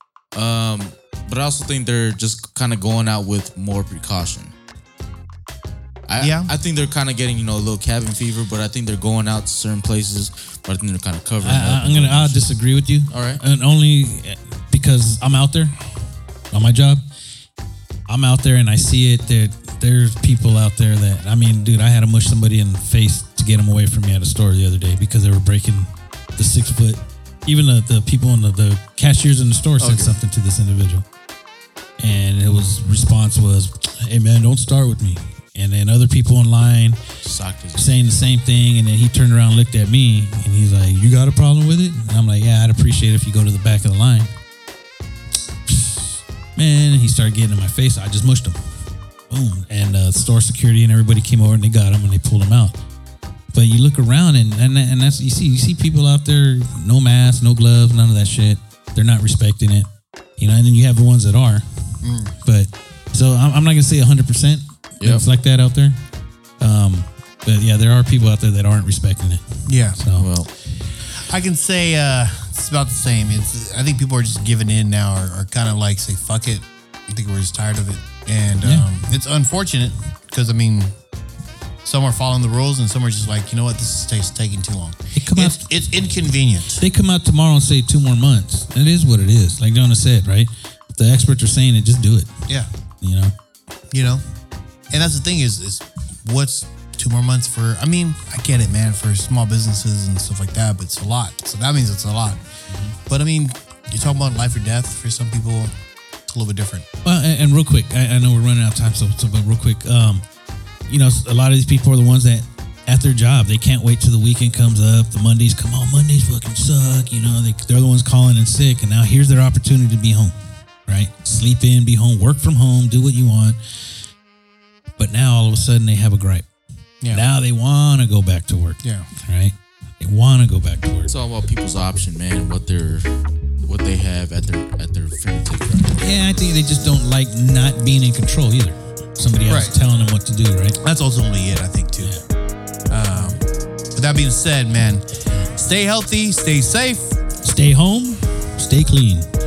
Um, but I also think they're just kind of going out with more precaution. I, Yeah. I think they're kind of getting you know a little cabin fever, but I think they're going out to certain places. But I think they're kind of covering. I, up I- I'm gonna. I'll disagree with you. All right. And only eh, because I'm out there on my job. I'm out there and I see it. That there's people out there that I mean, dude. I had to mush somebody in the face to get them away from me at a store the other day because they were breaking the six foot. Even the, the people in the, the cashiers in the store said Okay. something to this individual, and it was response was, "Hey man, don't start with me." And then other people in line socked his- saying the same thing, and then he turned around, and looked at me, and he's like, "You got a problem with it?" And I'm like, "Yeah, I'd appreciate it if you go to the back of the line." Man, he started getting in my face. I just mushed him. Boom! And uh, store security and everybody came over and they got him and they pulled him out. But you look around and and, that- and that's you see you see people out there, no mask, no gloves, none of that shit. They're not respecting it, you know. And then you have the ones that are. But so I'm, I'm not gonna say 100 percent Yep. it's like that out there. Um, but yeah, there are people out there that aren't respecting it. Yeah. So Well, I can say uh, it's about the same. It's I think people are just giving in now, or, or kind of like say fuck it. I think we're just tired of it, and Yeah. um, it's unfortunate because I mean, some are following the rules, and some are just like, you know what, this is takes taking too long. It come it's, it's inconvenient. they come out tomorrow and say two more months. It is what it is. Like Jonah said, right? If the experts are saying it, just do it. Yeah, You know, you know, and that's the thing is is what's two more months for? I mean, I get it, man, for small businesses and stuff like that, but it's a lot. So that means it's a lot. Mm-hmm. But I mean, you're talking about life or death for some people. It's a little bit different. Well, and, and real quick, I, I know we're running out of time, so, so but real quick, um, you know, a lot of these people are the ones that at their job they can't wait till the weekend comes up. The Mondays come on, Mondays fucking suck. You know, they, they're the ones calling in sick, and now here's their opportunity to be home, right? Sleep in, be home, work from home, do what you want. But now all of a sudden they have a gripe. Yeah. Now they want to go back to work. Yeah. Right? They want to go back to work. It's all about people's option, man. What they're, what they have at their at their fingertips. Right? Yeah, I think they just don't like not being in control either. Somebody else Right. telling them what to do, right? That's ultimately it, I think, too. Um, with that being said, man, stay healthy, stay safe. Stay home, stay clean.